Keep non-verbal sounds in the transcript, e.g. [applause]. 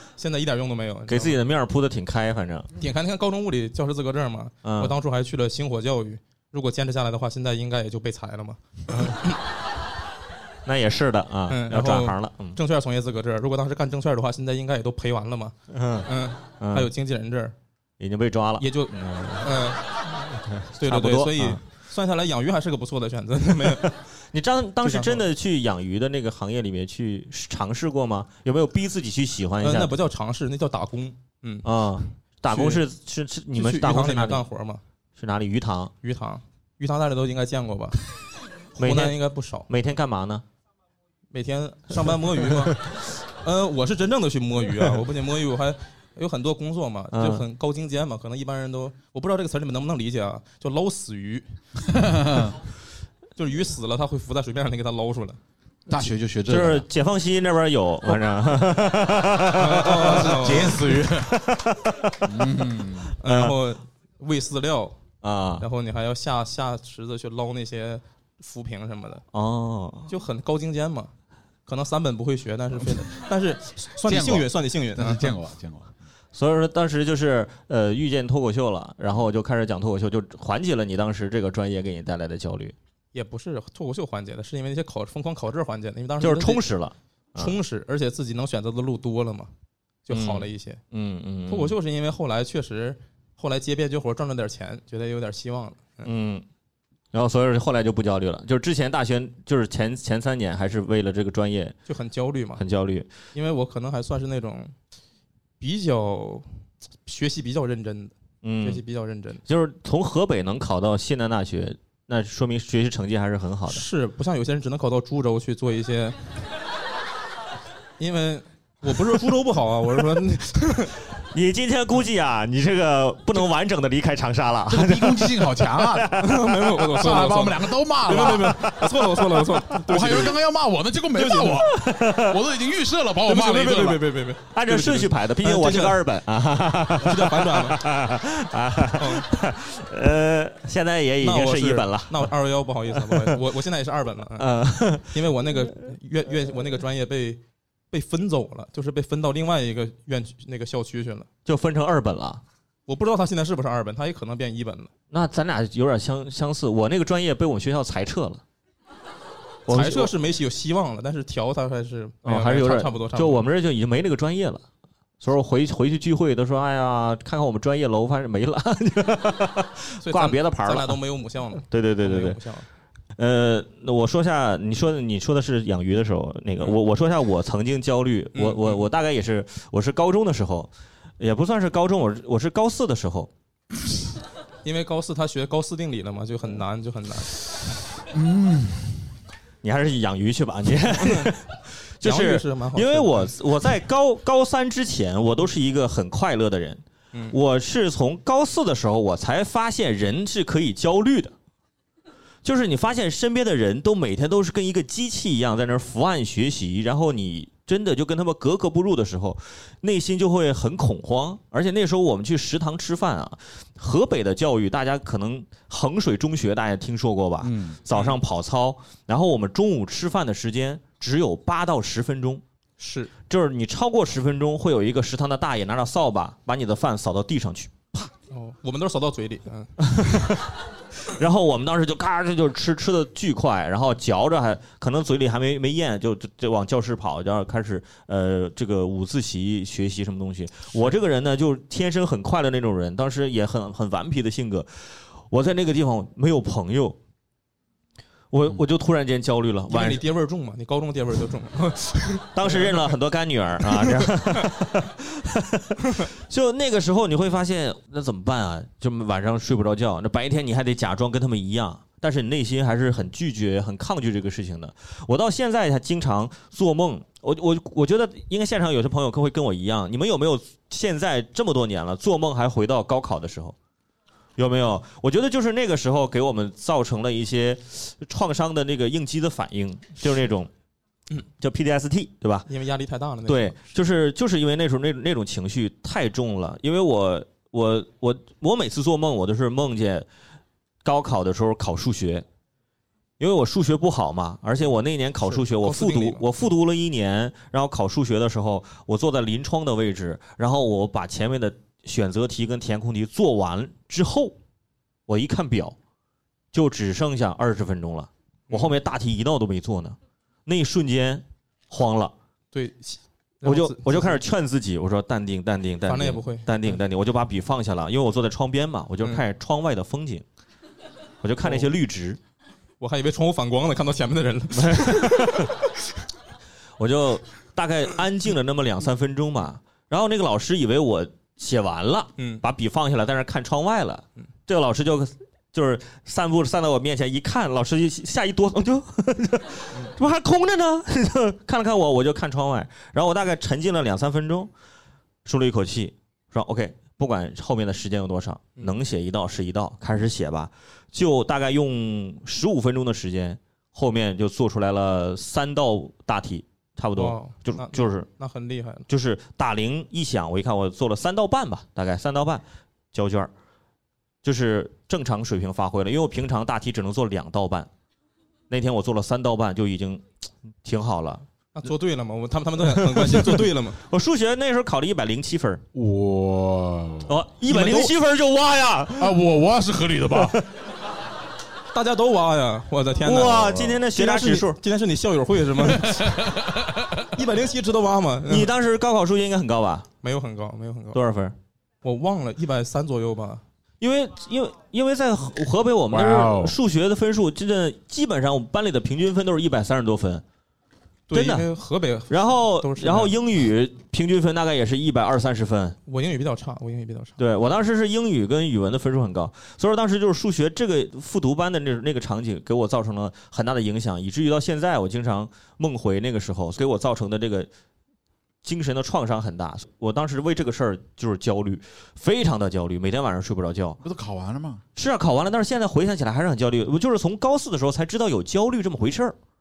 现在一点用都没有。你知道吗给自己的面儿铺的挺开，反正。你看，你看高中物理教师资格证嘛，嗯我当初还去了星火教育，如果坚持下来的话，现在应该也就被裁了嘛。那也是的啊，嗯要然后转行了。嗯证券从业资格证，如果当时干证券的话，现在应该也都赔完了嘛。嗯嗯，嗯，还有经纪人证，已经被抓了。[laughs] 也就嗯嗯，对差不对对，多所以嗯算下来养鱼还是个不错的选择。没有，你当当时就这真样的去养鱼的那个行业里面去尝试过吗？有没有逼自己去喜欢一呃下那？不叫尝试，那叫打工。嗯，啊，打工是是是你就们去打鱼工塘是里哪面里干？活嘛？是哪里？鱼塘。鱼塘，鱼塘大家都应该见过吧？ [laughs] 每湖南天应该不少，每天干嘛呢？每天上班摸鱼嘛。呃，我是真正的去摸鱼啊，我不仅摸鱼，我还有很多工作嘛，嗯就很高精尖嘛，可能一般人都我不知道这个词儿你们能不能理解啊，就捞死鱼，就是鱼死了，它会浮在水面上，你给它捞出来。大学就学这就个，是解放西那边有，反正哦 [laughs] 检验死鱼。嗯然后喂饲料， [laughs] 啊然后你还要下下池子去捞那些浮萍什么的，哦，就很高精尖嘛。可能三本不会学，但是非得， [laughs] 但是算你见过幸运，算你幸运。啊但是见过见过，所以说当时就是呃遇见脱口秀了，然后我就开始讲脱口秀，就缓解了你当时这个专业给你带来的焦虑，也不是脱口秀环节的，是因为那些考疯狂考证环节的，因为当时就是自己充实了。啊充实，而且自己能选择的路多了嘛，就好了一些。嗯嗯，脱口，秀是因为后来确实后来接编剧活赚了点钱，觉得有点希望了。嗯。然后，所以后来就不焦虑了。就是之前大学，就是前前三年，还是为了这个专业就很焦虑嘛，很焦虑。因为我可能还算是那种比较学习比较认真的，嗯，学习比较认真的，就是从河北能考到西南大学，那说明学习成绩还是很好的。是不像有些人只能考到株洲去做一些，因为我不是说株洲不好啊，我是说你今天估计啊，你这个不能完整的离开长沙了这。个逼攻击性好强啊！没有，我我错上来啊把了，我错我们了。两个都骂别别别了。别！我错了，我错了，我错了！对我不起还以为刚刚要骂我呢，结果没骂我， [laughs] 我都已经预设了，把我对不骂起，了别一顿别了别。别别别！按照顺序排 [laughs] 的，毕竟我是个二本啊。这叫反转了。呃，现在也已那经我是一本了。那我二幺 [laughs] 幺不好意思，不好意思，我我现在也是二本了，嗯呃，因为我那个院院我那个专业被被分走了，就是被分到另外一个院区那个校区去了。就分成二本了。我不知道他现在是不是二本，他也可能变一本了。那咱俩有点相相似，我那个专业被我们学校裁撤了。我们裁撤是没有希望了，但是调他还是哦还是有点差差不多，差不多就我们这就已经没那个专业了。所以我回回去聚会都说，哎呀，看看我们专业楼，发现没了，所以挂咱别的牌儿咱俩了都。没有母校呢。对对对对没有对母，校了呃，那我说下，你说的你说的是养鱼的时候，那个我我说下我曾经焦虑，我嗯我嗯我大概也是，我是高中的时候，也不算是高中，我是我是高四的时候，因为高四他学高四定理了嘛，就很难，就很难。你还是养鱼去 [laughs] 吧，你就杨律是师蛮好嗯吃因的，为我我在高高三之前，我都是一个很快乐的人嗯，我是从高四的时候我才发现人是可以焦虑的。就是你发现身边的人都每天都是跟一个机器一样在那儿伏案学习，然后你真的就跟他们格格不入的时候，内心就会很恐慌。而且那时候我们去食堂吃饭啊，河北的教育大家可能衡水中学大家听说过吧？嗯，早上跑操，然后我们中午吃饭的时间只有八到十分钟，是就是你超过十分钟，会有一个食堂的大爷拿着扫把把你的饭扫到地上去。哦，我们都是扫到嘴里，嗯，然后我们当时就咔，这就吃吃的巨快，然后嚼着还可能嘴里还没没咽，就就就往教室跑，然后开始呃这个午自习学习什么东西。我这个人呢，就是天生很快乐那种人，当时也很很顽皮的性格。我在那个地方没有朋友，我我就突然间焦虑了。因为晚你上爹味儿重嘛，你高中爹味儿就重。当时认了很多干女儿啊，这样。 [laughs] 就那个时候你会发现，那怎么办啊？就晚上睡不着觉，那白天你还得假装跟他们一样，但是你内心还是很拒绝、很抗拒这个事情的。我到现在还经常做梦，我我我觉得应该现场有些朋友会跟我一样，你们有没有现在这么多年了，做梦还回到高考的时候？有没有？我觉得就是那个时候给我们造成了一些创伤的那个应激的反应，就是那种，叫 PDST，对吧？因为压力太大了。那个对，就是就是因为那时候那那种情绪太重了，因为我我我我每次做梦，我都是梦见高考的时候考数学，因为我数学不好嘛，而且我那年考数学，是我高斯复定理读嘛我复读了一年，然后考数学的时候，我坐在临窗的位置，然后我把前面的选择题跟填空题做完之后，我一看表，就只剩下二十分钟了，我嗯后面大题一道都没做呢，那一瞬间慌了。对，我就然后我就开始劝自己，我说淡定淡定淡定，反正也不会淡定嗯淡定，我就把笔放下了，因为我坐在窗边嘛，我就嗯哦看窗外的风景，我就看那些绿植，我还以为窗户反光呢，看到前面 [laughs] 的人了。我就大概安静了那么两三分钟吧。然后那个老师以为我写完了，嗯，把笔放下来，在那儿看窗外了嗯。这个老师就就是散步散到我面前一看，老师就吓一哆嗦，就 [laughs] 怎么还空着呢？ [laughs] 看了看我，我就看窗外，然后我大概沉浸了两三分钟，舒了一口气，说 OK。不管后面的时间有多少，嗯能写一道是一道，开始写吧。就大概用十五分钟的时间，后面就做出来了三道大题，差不多，哦就那就是那很厉害了。就是打铃一响，我一看我做了三道半吧，大概三道半交卷儿，就是正常水平发挥了。因为我平常大题只能做两道半，那天我做了三道半就已经嘖挺好了。那做对了吗？我他们他们都很很 [laughs] 关心，做对了吗？我数学那时候考了一百零七分儿，我哦，一你百们零都七分儿就哇呀！啊，我挖是合理的 [laughs] 吧？大家都挖呀！我的天哪！哇，今天的学今渣天是指你数，，今天是你校友会是 [laughs] 吗？一百零七值得挖吗？嗯你当时高考数学应该很高吧？没有很高，没有很高，多少分儿？我忘了一百三左右吧。因为因为因为在河河北，我们哇哦那数学的分数真的基本上我们班里的平均分都是一百三十多分，对，真因的啊为河北然后都是然后英语平均分大概也是一百二三十分。我英语比较差，我英语比较差。对我当时是英语跟语文的分数很高，所以说当时就是数学这个复读班的那那个场景给我造成了很大的影响，以至于到现在我经常梦回那个时候给我造成的这个精神的创伤很大。我当时为这个事儿就是焦虑，非常的焦虑，每天晚上睡不着觉。不都考完了吗？是啊，考完了，但是现在回想起来还是很焦虑。我就是从高四的时候才知道有焦虑这么回事儿。